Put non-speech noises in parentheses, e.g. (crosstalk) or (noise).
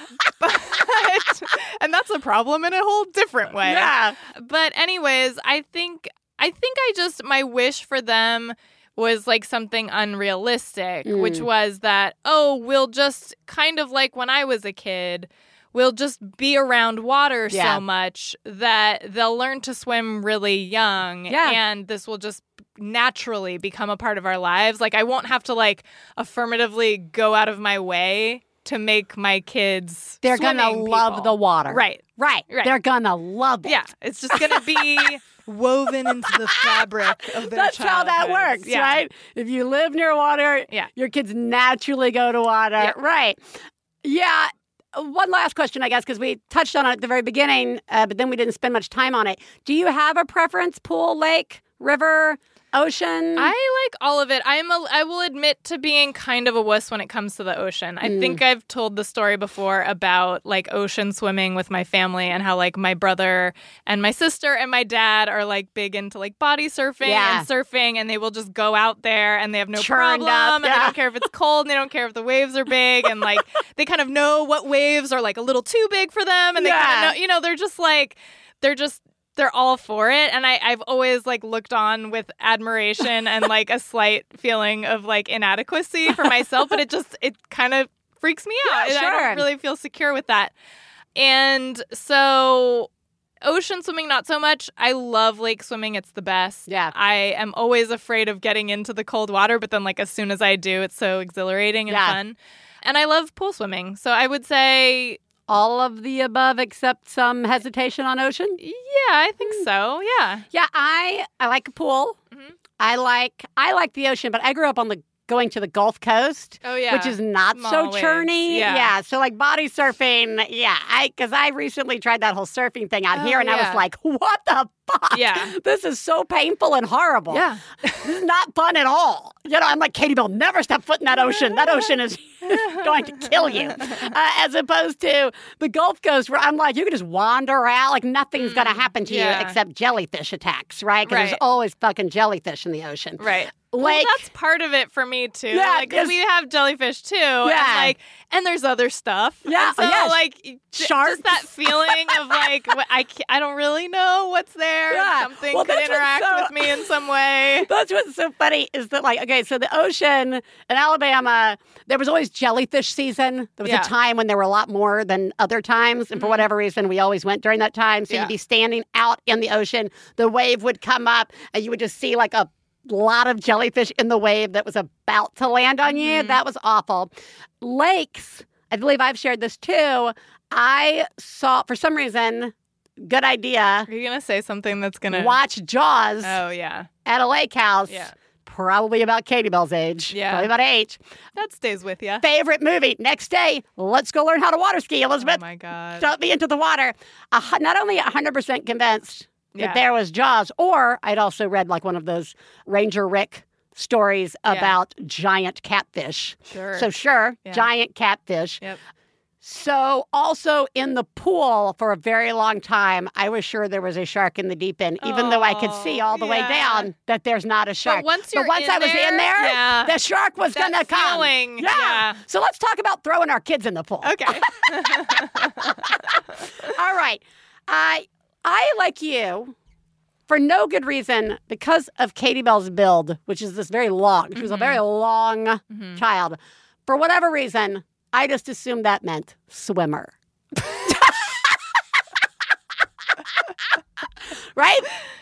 But (laughs) and that's a problem in a whole different way. Yeah. But anyways, I think I think I just my wish for them was like something unrealistic, Mm. which was that oh, we'll just kind of like when I was a kid, we'll just be around water Yeah. so much that they'll learn to swim really young Yeah. and this will just naturally become a part of our lives. Like I won't have to like affirmatively go out of my way to make my kids They're gonna swimming love the people. water. Right. Right. Right. They're gonna love it. Yeah, it's just gonna be (laughs) woven into the fabric of their That's how that childhoods. works, Yeah. right? If you live near water, Yeah. your kids naturally go to water. Yeah. Right. Yeah. One last question, I guess, because we touched on it at the very beginning, uh, but then we didn't spend much time on it. Do you have a preference? Pool, lake, river, ocean? I like all of it. I'm a, I will admit to being kind of a wuss when it comes to the ocean. I Mm. think I've told the story before about like ocean swimming with my family and how like my brother and my sister and my dad are like big into like body surfing Yeah. and surfing and they will just go out there and they have no Churned problem up, and they yeah. don't care if it's cold and they don't care if the waves are big (laughs) and like they kind of know what waves are like a little too big for them and they kind Yeah. of know you know they're just like they're just they're all for it and I, i've always like looked on with admiration and like (laughs) a slight feeling of like inadequacy for myself but it just it kind of freaks me out Yeah, And i sure. don't really feel secure with that and so ocean swimming not so much i love lake swimming it's the best Yeah. i am always afraid of getting into the cold water but then like as soon as i do it's so exhilarating and Yeah. fun and i love pool swimming so i would say all of the above except some hesitation on ocean? yeah i think Hmm. so yeah Yeah, I I like a pool. Mhm. Mm-hmm. I like I like the ocean, but I grew up on the going to the Gulf Coast. oh yeah which is not Small so waves. churny. Yeah. So like body surfing. Yeah. I because I recently tried that whole surfing thing out Oh, here, and I yeah. was like, what the fuck? Yeah. (laughs) This is so painful and horrible. yeah This is not fun at all. You know, I'm like Katie Bell. Never step foot in that ocean. That ocean (laughs) is (laughs) going to kill you. Uh, as opposed to the Gulf Coast, where I'm like, you can just wander out. Like nothing's going to happen to Mm, yeah. you except jellyfish attacks, right? 'Cause Right. there's always fucking jellyfish in the ocean. (laughs) right Like well, that's part of it for me too. Yeah, Yeah, like 'cause just- we have jellyfish too. Yeah. and like and there's other stuff. Yeah, and so yes. like j- sharks. just that feeling of like wh- I, ca- I don't really know what's there. Yeah. Something Well, could that's what's interact so- with me in some (laughs) way. That's what's so funny is that like okay, so the ocean in Alabama, there was always jellyfish season. There was Yeah. Mm-hmm. a time when there were a lot more than other times, and for whatever reason, we always went during that time. So Yeah. you'd be standing out in the ocean, the wave would come up, and you would just see like a lot of jellyfish in the wave that was about to land on you. Mhm. That was awful. Lakes, I believe I've shared this too. I saw for some reason, good idea. Are you gonna say something that's gonna? Watch Jaws Oh yeah, at a lake house yeah. probably about Katie Bell's age. Yeah. Probably about age. That stays with you. Favorite movie. Next day, let's go learn how to water ski, Oh Elizabeth. my god. Dump me into the water. A hu- not only 100% convinced Yeah. that there was Jaws, or I'd also read like one of those Ranger Rick stories Yeah. about giant catfish. Sure. So, sure, Yeah. giant catfish. Yep. So, also in the pool for a very long time, I was sure there was a shark in the deep end, even though I could Oh, see all the way yeah. down that there's not a shark. But once But you're once in I was there, in there, yeah. the shark was That gonna come. feeling, Yeah. yeah. So let's talk about throwing our kids in the pool. (laughs) okay. All right. I I like you for no good reason because of Katie Bell's build, which is this very long. She was a Mm-hmm. very long Mhm. child. For whatever reason, I just assumed that meant swimmer. (laughs) right?